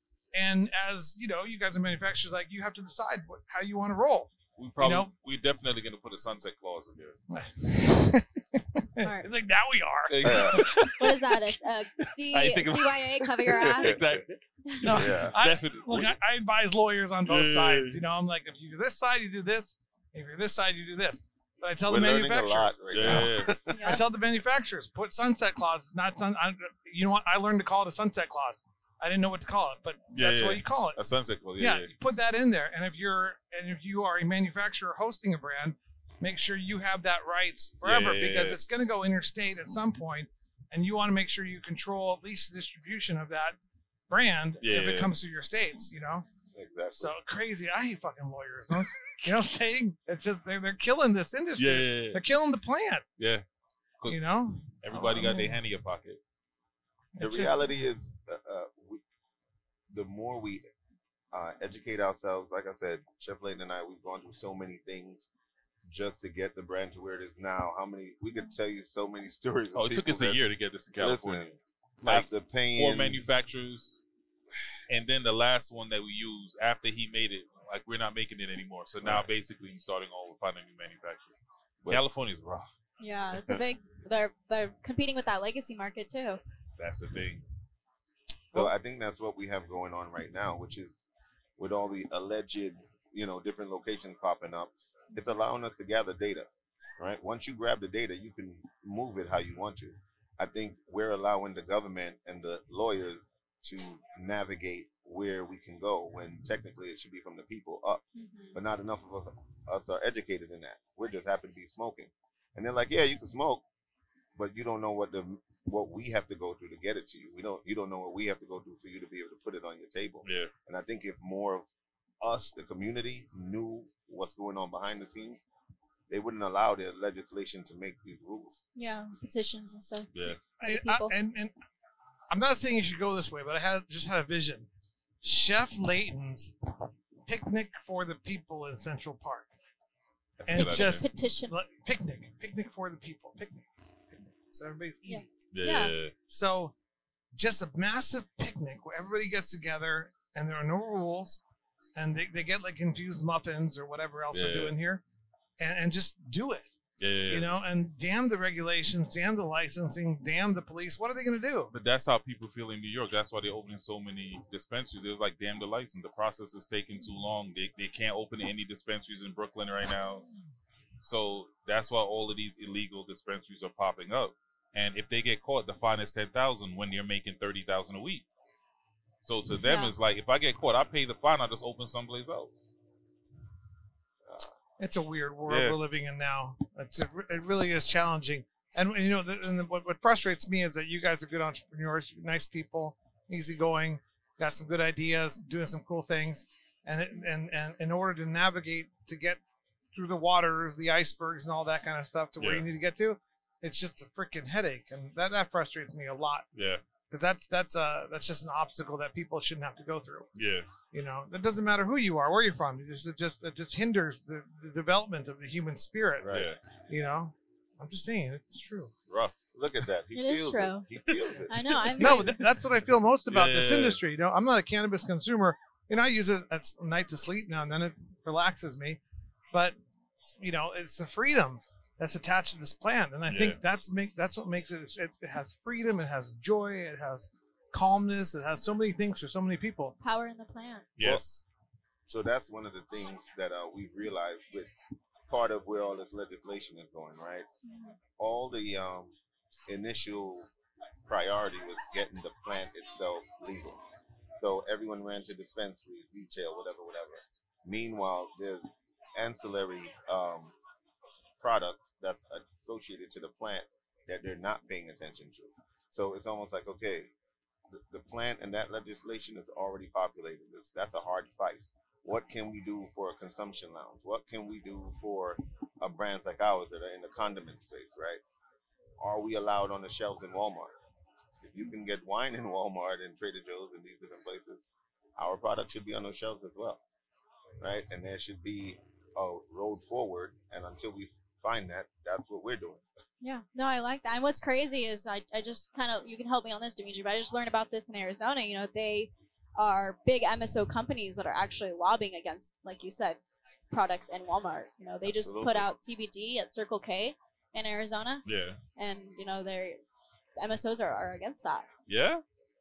And as you know, you guys are manufacturers, like you have to decide what, how you want to roll. We probably, know- we're definitely going to put a sunset clause in there. Smart. It's like now we are. Yeah. what is that? It's, uh, C- I think about- CYA, cover your ass. exactly. No, Yeah. I- definitely. Look, I, I advise lawyers on both Yeah. sides. You know, I'm like, if you do this side, you do this. If you're this side, you do this. But I tell We're the learning a manufacturers, lot right yeah, now. yeah, yeah. I Yeah. tell the manufacturers, put sunset clauses, not sun. I, you know what? I learned to call it a sunset clause. I didn't know what to call it, but Yeah, that's yeah. what you call it. a sunset clause. Yeah, Yeah, yeah. you put that in there. And if you're and if you are a manufacturer hosting a brand, make sure you have that rights forever Yeah, yeah, because yeah. it's going to go interstate at some point, and you want to make sure you control at least the distribution of that brand Yeah, if yeah, it yeah. comes to your states. You know. Exactly. So crazy. I hate fucking lawyers. Huh? you know what I'm saying? It's just they're, they're killing this industry. yeah, yeah, yeah. They're killing the plant. yeah. Cool. You know? Everybody got their hand in your pocket. the It's just- reality is, uh, uh, we, the more we uh, educate ourselves, like I said, Chef Layton and I, we've gone through so many things just to get the brand to where it is now. How many? We could tell you so many stories. of Oh, it took people us a that year to get this in California. Listen, like after four paying manufacturers. And then the last one that we use after he made it, like we're not making it anymore. So now Right. basically you're starting all with finding a new manufacturer. But- California's rough. Yeah, it's a big. They're they're competing with that legacy market too. That's the thing. So I think that's what we have going on right now, which is with all the alleged, you know, different locations popping up, it's allowing us to gather data, right? Once you grab the data, you can move it how you want to. I think we're allowing the government and the lawyers to navigate where we can go when technically it should be from the people up Mm-hmm. but not enough of us, us are educated in that. We just happen to be smoking, and they're like, "Yeah, you can smoke, but you don't know what the what we have to go through to get it to you. We don't you don't know what we have to go through for you to be able to put it on your table." Yeah. And I think if more of us, the community, knew what's going on behind the scenes, they wouldn't allow their legislation to make these rules. Yeah, petitions and stuff. Yeah. I, I, people. and, and I'm not saying you should go this way, but I had just had a vision. Chef Layton's picnic for the people in Central Park. That's a And good idea. just- Petition. Like, Picnic, picnic for the people, picnic, picnic. So everybody's eating. yeah. yeah. yeah, yeah. So just a massive picnic where everybody gets together and there are no rules and they, they get like infused muffins or whatever else we're Yeah. doing here and, and just do it, Yeah, yeah, you yeah. know, and damn the regulations, damn the licensing, damn the police. What are they going to do? But that's how people feel in New York. That's why they're opening so many dispensaries. It was like, damn the license. The process is taking too long. They, they can't open any dispensaries in Brooklyn right now. So that's why all of these illegal dispensaries are popping up. And if they get caught, the fine is ten thousand when you're making thirty thousand a week. So to them, Yeah. it's like if I get caught, I pay the fine. I just open someplace else. It's a weird world Yeah. we're living in now. It's, it, re- it really is challenging. And you know, the, and the, what, what frustrates me is that you guys are good entrepreneurs, nice people, easygoing, got some good ideas, doing some cool things, and it, and and in order to navigate to get through the waters, the icebergs, and all that kind of stuff to where Yeah. you need to get to, it's just a freaking headache, and that that frustrates me a lot Yeah, because that's that's uh that's just an obstacle that people shouldn't have to go through. yeah, You know, it doesn't matter who you are, where you're from. It just it just, it just hinders the, the development of the human spirit. Right. yeah. You know, I'm just saying it's true. Rough. Look at that. He It is feels true. it. He feels it. I know. I'm No, th- that's what I feel most about this Yeah. industry. You know, I'm not a cannabis consumer. You know, I use it at s- night to sleep now and then. It relaxes me, but you know, it's the freedom that's attached to this plant, and I Yeah. think that's make that's what makes it. It it has freedom. It has joy. It has calmness. It has so many things for so many people. power in the plant. Yes. So that's one of the things that uh, we've realized with part of where all this legislation is going, right? all the um, initial priority was getting the plant itself legal. So everyone ran to dispensaries, retail, whatever, whatever. Meanwhile, there's ancillary um, products that's associated to the plant that they're not paying attention to. So it's almost like, okay, the, the plant and that legislation is already populated. It's, that's a hard fight. What can we do for a consumption lounge? What can we do for uh, brands like ours that are in the condiment space, right? Are we allowed on the shelves in Walmart? If you can get wine in Walmart and Trader Joe's and these different places, our product should be on those shelves as well, right? And there should be a road forward. And until we find that, that's what we're doing. Yeah. No, I like that. And what's crazy is I, I just kind of you can help me on this, Dimitri, but I just learned about this in Arizona. You know, they are big MSO companies that are actually lobbying against, like you said, products in Walmart. You know, they just Absolutely. put out CBD at Circle K in Arizona, Yeah. and you know their MSOs are, are against that. Yeah.